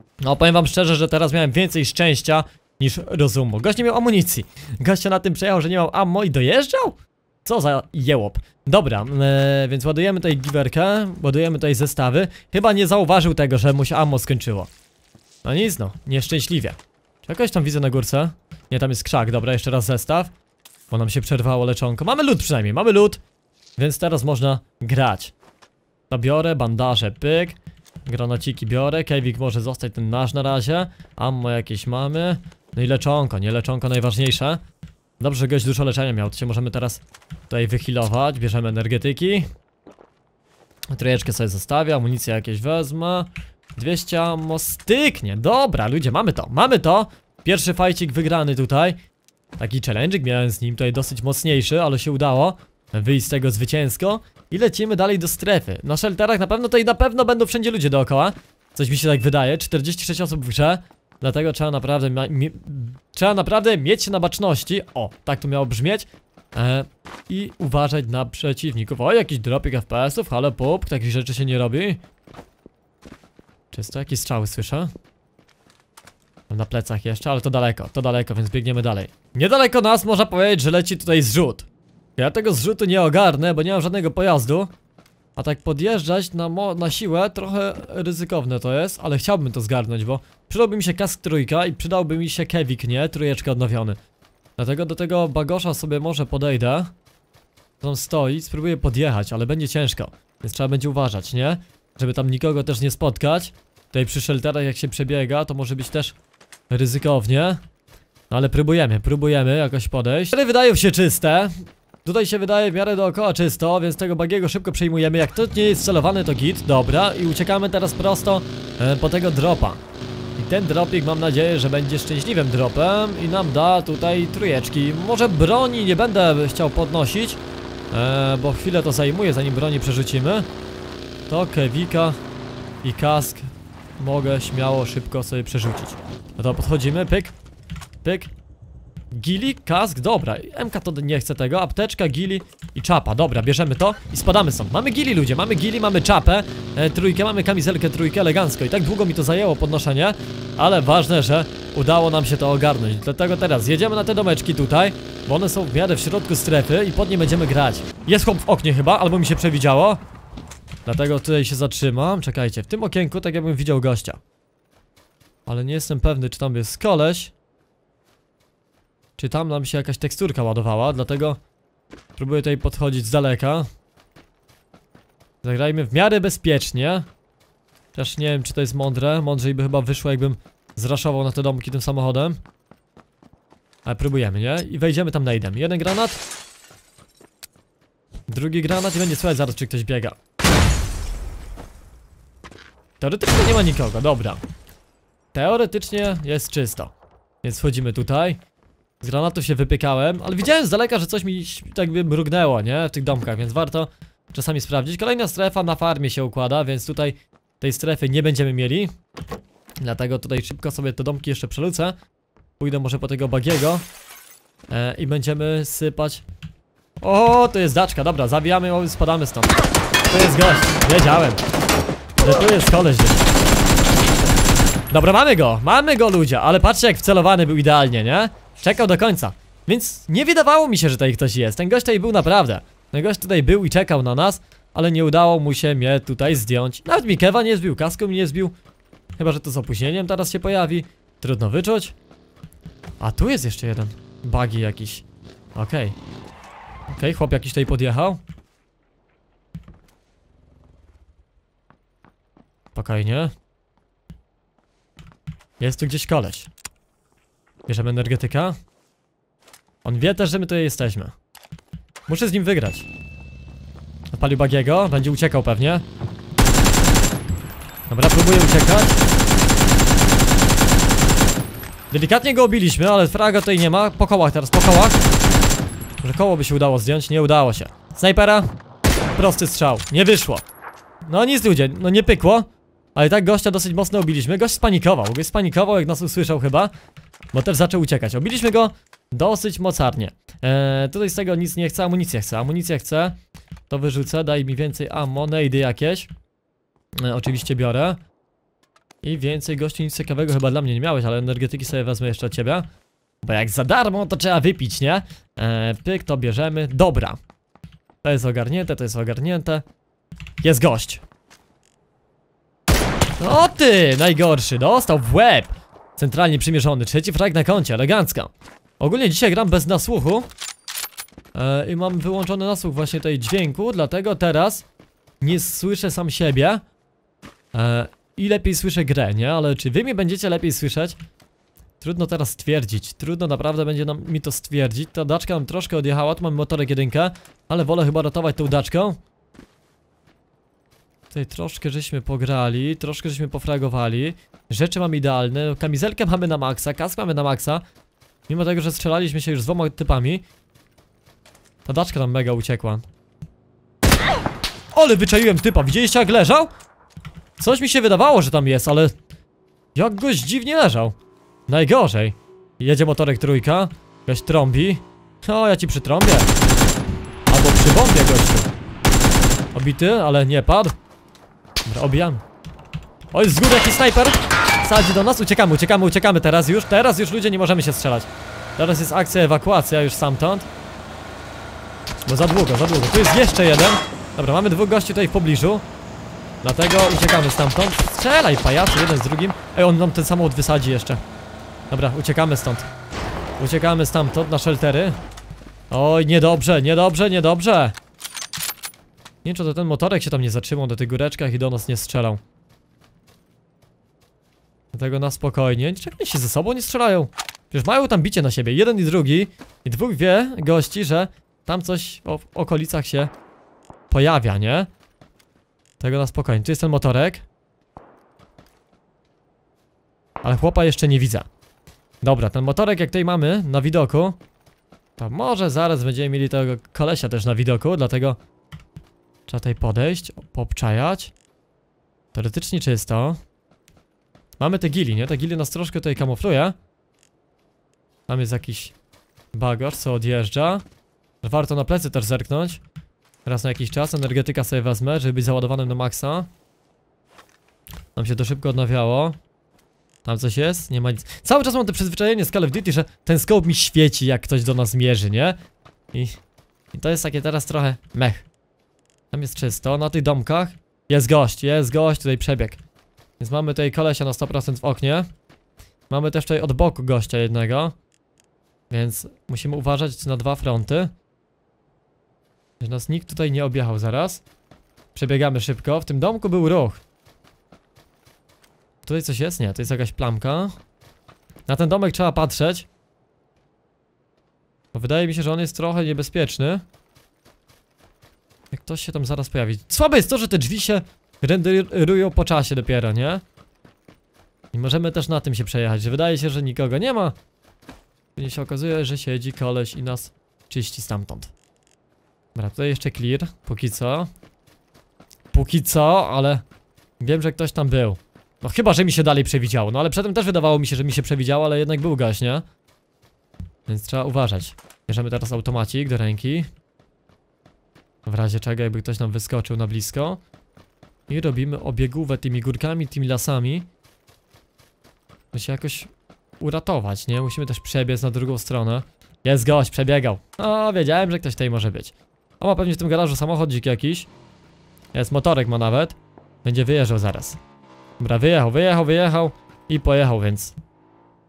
No, powiem wam szczerze, że teraz miałem więcej szczęścia niż rozumu. Gość nie miał amunicji. Gościa na tym przejechał, że nie miał ammo i dojeżdżał? Co za jełop. Dobra, e, więc ładujemy tutaj giwerkę, ładujemy tutaj zestawy. Chyba nie zauważył tego, że mu się ammo skończyło. No nic no, nieszczęśliwie. Czy jakoś tam widzę na górce? Nie, tam jest krzak, dobra, jeszcze raz zestaw. Bo nam się przerwało leczonko. Mamy lód przynajmniej, mamy lód. Więc teraz można grać. To biorę, bandaże, pyk. Granaciki biorę, Kevik może zostać ten nasz na razie. Ammo jakieś mamy. No i leczonko, nie leczonko najważniejsze. Dobrze, że gość dużo leczenia miał, to się możemy teraz tutaj wyhealować. Bierzemy energetyki. Trójeczkę sobie zostawię, amunicję jakieś wezmę. 200 ammo styknie. Dobra, ludzie, mamy to, mamy to. Pierwszy fajcik wygrany tutaj. Taki challenge'ik miałem z nim tutaj dosyć mocniejszy, ale się udało wyjść z tego zwycięsko. I lecimy dalej do strefy. Na shelterach na pewno tutaj na pewno będą wszędzie ludzie dookoła. Coś mi się tak wydaje. 46 osób w grze. Dlatego trzeba naprawdę trzeba naprawdę mieć się na baczności. O, tak to miało brzmieć. E, I uważać na przeciwników. O, jakiś dropik FPS-ów, halo pup, takich rzeczy się nie robi. Czysto, jakieś strzały słyszę? Na plecach jeszcze, ale to daleko, to daleko, więc biegniemy dalej. Niedaleko nas można powiedzieć, że leci tutaj zrzut. Ja tego zrzutu nie ogarnę, bo nie mam żadnego pojazdu. A tak podjeżdżać na, na siłę trochę ryzykowne to jest, ale chciałbym to zgarnąć, bo przydałby mi się kask trójka i przydałby mi się kewik, nie? Trójeczka odnowiony. Dlatego do tego bagosza sobie może podejdę. Tam stoi, spróbuję podjechać, ale będzie ciężko. Więc trzeba będzie uważać, nie? Żeby tam nikogo też nie spotkać. Tutaj przy shelterach jak się przebiega, to może być też ryzykownie. No ale próbujemy, próbujemy jakoś podejść. Ale wydają się czyste. Tutaj się wydaje w miarę dookoła czysto, więc tego bagiego szybko przejmujemy. Jak to nie jest celowany, to git, dobra. I uciekamy teraz prosto e, po tego dropa. I ten dropik mam nadzieję, że będzie szczęśliwym dropem i nam da tutaj trójeczki. Może broni nie będę chciał podnosić, e, bo chwilę to zajmuje zanim broni przerzucimy. To kewika i kask mogę śmiało szybko sobie przerzucić. No to podchodzimy, pyk, pyk. Gili, kask, dobra, MK to nie chce tego, apteczka, gili i czapa, dobra, bierzemy to i spadamy stąd. Mamy gili ludzie, mamy gili, mamy czapę, e, trójkę, mamy kamizelkę, trójkę, elegancko i tak długo mi to zajęło podnoszenie, ale ważne, że udało nam się to ogarnąć. Dlatego teraz jedziemy na te domeczki tutaj, bo one są w miarę w środku strefy i pod nie będziemy grać. Jest chłop w oknie chyba, albo mi się przewidziało. Dlatego tutaj się zatrzymam, czekajcie, w tym okienku tak jakbym widział gościa. Ale nie jestem pewny, czy tam jest koleś. Czy tam nam się jakaś teksturka ładowała, dlatego próbuję tutaj podchodzić z daleka. Zagrajmy w miarę bezpiecznie. Też nie wiem, czy to jest mądre. Mądrzej by chyba wyszło, jakbym zraszował na te domki tym samochodem. Ale próbujemy, nie? I wejdziemy tam najdem. Jeden granat. Drugi granat i będzie słychać zaraz, czy ktoś biega. Teoretycznie nie ma nikogo, dobra. Teoretycznie jest czysto. Więc wchodzimy tutaj. Z granatu się wypykałem, ale widziałem z daleka, że coś mi tak by mrugnęło, nie? W tych domkach, więc warto czasami sprawdzić. Kolejna strefa na farmie się układa, więc tutaj tej strefy nie będziemy mieli. Dlatego tutaj szybko sobie te domki jeszcze przelucę. Pójdę może po tego bagiego. E, I będziemy sypać. O, to jest daczka, dobra, i spadamy stąd. To jest gość, wiedziałem. Że tu jest koleś. Dobra, mamy go, mamy go ludzie, ale patrzcie jak wcelowany był idealnie, nie? Czekał do końca. Więc nie wydawało mi się, że tutaj ktoś jest. Ten gość tutaj był naprawdę. Ten gość tutaj był i czekał na nas, ale nie udało mu się mnie tutaj zdjąć. Nawet mi kewa nie zbił, kasku mi nie zbił. Chyba, że to z opóźnieniem teraz się pojawi. Trudno wyczuć. A tu jest jeszcze jeden. Buggy jakiś. Okej. Okay. Okej, okay, chłop jakiś tutaj podjechał. Spokojnie. Jest tu gdzieś koleś. Bierzemy energetyka. On wie też, że my tutaj jesteśmy. Muszę z nim wygrać. Odpalił bagiego, będzie uciekał pewnie. Dobra, próbuję uciekać. Delikatnie go obiliśmy, ale fraga tutaj nie ma. Po kołach teraz, po kołach. Może koło by się udało zdjąć, nie udało się. Snajpera. Prosty strzał, nie wyszło. No nic ludzie, no nie pykło. Ale tak gościa dosyć mocno obiliśmy. Gość spanikował, gość spanikował jak nas usłyszał chyba. Bo też zaczął uciekać. Obiliśmy go dosyć mocarnie. Eee, tutaj z tego nic nie chcę, amunicję chcę. Amunicję chcę. To wyrzucę, daj mi więcej ammo, nejdy jakieś. Eee, oczywiście biorę. I więcej gości nic ciekawego chyba dla mnie nie miałeś, ale energetyki sobie wezmę jeszcze od ciebie. Bo jak za darmo, to trzeba wypić, nie? Eee, pyk, to bierzemy. Dobra. To jest ogarnięte, to jest ogarnięte. Jest gość. O ty, najgorszy, dostał w łeb. Centralnie przymierzony, trzeci frag na koncie, elegancko. Ogólnie dzisiaj gram bez nasłuchu. E, I mam wyłączony nasłuch właśnie tej dźwięku, dlatego teraz nie słyszę sam siebie. E, I lepiej słyszę grę, nie? Ale czy wy mnie będziecie lepiej słyszeć? Trudno teraz stwierdzić, trudno naprawdę będzie nam, mi to stwierdzić. Ta daczka nam troszkę odjechała, tu mamy motorek jedynkę, ale wolę chyba ratować tą daczką. Tutaj troszkę żeśmy pograli, troszkę żeśmy pofragowali. Rzeczy mamy idealne, kamizelkę mamy na maksa, kask mamy na maksa. Mimo tego, że strzelaliśmy się już z dwoma typami. Ta daczka nam mega uciekła. Ale wyczaiłem typa, widzieliście jak leżał? Coś mi się wydawało, że tam jest, ale... Jak goś dziwnie leżał. Najgorzej. Jedzie motorek trójka. Gość trąbi. O, ja ci przytrąbię. Albo przybąbię gościu. Obity, ale nie padł. Dobra, obijam. Oj, z góry jakiś snajper. Sadzi do nas, uciekamy, uciekamy, uciekamy teraz już. Teraz już ludzie nie możemy się strzelać. Teraz jest akcja ewakuacja już stamtąd. Bo za długo, za długo. Tu jest jeszcze jeden. Dobra, mamy dwóch gości tutaj w pobliżu. Dlatego uciekamy stamtąd. Strzelaj, pajacu, jeden z drugim. Ej, on nam ten samochód wysadzi jeszcze. Dobra, uciekamy stąd. Uciekamy stamtąd na sheltery. Oj, niedobrze, niedobrze, niedobrze. Nie wiem, czy to ten motorek się tam nie zatrzymał do tych góreczkach i do nas nie strzelał. Dlatego na spokojnie. Oni się ze sobą nie strzelają? Przecież mają tam bicie na siebie, jeden i drugi. I dwóch wie gości, że tam coś w okolicach się pojawia, nie? Tego na spokojnie. Tu jest ten motorek. Ale chłopa jeszcze nie widzę. Dobra, ten motorek jak tutaj mamy na widoku, to może zaraz będziemy mieli tego kolesia też na widoku, dlatego trzeba tutaj podejść, poobczajać. Teoretycznie czysto. Mamy te gili, nie? Te gili nas troszkę tutaj kamufluje. Tam jest jakiś bagaż, co odjeżdża. Warto na plecy też zerknąć. Raz na jakiś czas. Energetyka sobie wezmę, żeby być załadowanym do maksa. Nam się to szybko odnawiało. Tam coś jest? Nie ma nic. Cały czas mam to przyzwyczajenie z Call of Duty, że ten scope mi świeci, jak ktoś do nas mierzy, nie? I, I to jest takie teraz trochę mech. Tam jest czysto. Na tych domkach jest gość, jest gość, tutaj przebieg. Więc mamy tutaj kolesia na 100% w oknie. Mamy też tutaj od boku gościa jednego. Więc musimy uważać na dwa fronty. Że nas nikt tutaj nie objechał zaraz. Przebiegamy szybko. W tym domku był ruch. Tutaj coś jest? Nie, to jest jakaś plamka. Na ten domek trzeba patrzeć. Bo wydaje mi się, że on jest trochę niebezpieczny. Jak ktoś się tam zaraz pojawi. Słabe jest to, że te drzwi się renderują po czasie dopiero, nie? I możemy też na tym się przejechać, że wydaje się, że nikogo nie ma. Później się okazuje, że siedzi koleś i nas czyści stamtąd. Dobra, tutaj jeszcze clear, póki co. Póki co, ale wiem, że ktoś tam był. No chyba, że mi się dalej przewidziało, no ale przedtem też wydawało mi się, że mi się przewidziało, ale jednak był gość, nie? Więc trzeba uważać. Bierzemy teraz automacik do ręki. W razie czego, jakby ktoś nam wyskoczył na blisko. I robimy obiegówę tymi górkami, tymi lasami. Musimy się jakoś uratować, nie? Musimy też przebiec na drugą stronę. Jest gość, przebiegał. O, wiedziałem, że ktoś tutaj może być. O, ma pewnie w tym garażu samochodzik jakiś. Jest, motorek ma nawet. Będzie wyjeżdżał zaraz. Dobra, wyjechał, wyjechał, wyjechał i pojechał, więc...